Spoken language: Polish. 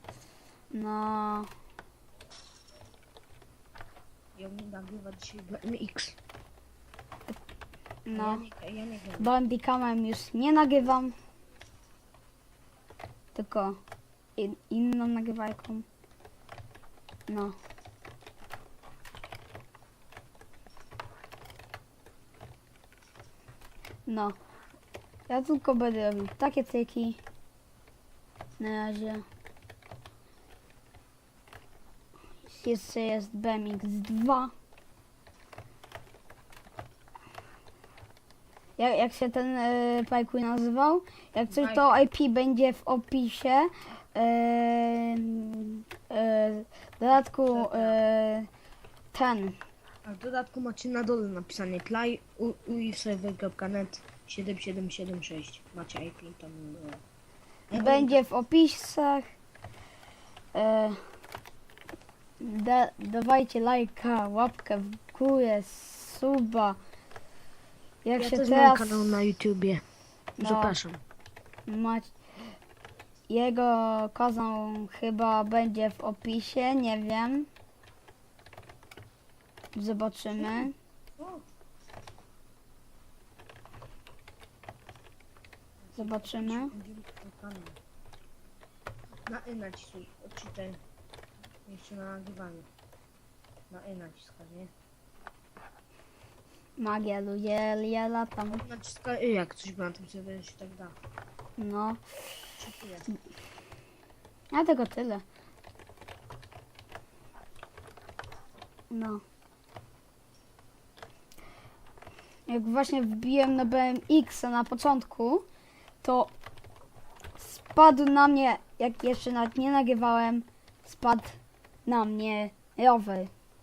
na... Ja mnie nagrywa dzisiaj BMX. no... Ja nie, ja nie gram. Bandicamem już nie nagrywam. Tylko in, inną nagrywajką. No. No. Ja tylko będę robił takie triki. Na razie. Jeszcze jest BMX 2. Jak, jak się ten y, parkour nazywał? Jak coś to IP będzie w opisie. Yy, yy, w dodatku yy, ten. A w dodatku macie na dole napisane play uiserver.net 7776. Macie IP tam. e, Będzie w opisach. Yy, da, dawajcie lajka, łapkę w górę, suba. Jak Ja się też mam teraz kanał na YouTubie. No. Zapraszam. mać... Jego kanał chyba będzie w opisie, nie wiem. Zobaczymy. Zobaczymy. Na Y naciśnij, odczytaj. Jeszcze na nagrywanie. Na Y naciskaj, nie? Magia ludzie, ja latam. Naciskaj Y, jak coś ma na tym serwerze się tak da. No, Czytuję. ja tego tyle. No. Jak właśnie wbiłem na BMX na początku, to spadł na mnie, jak jeszcze nawet nie nagrywałem, spadł na mnie rower.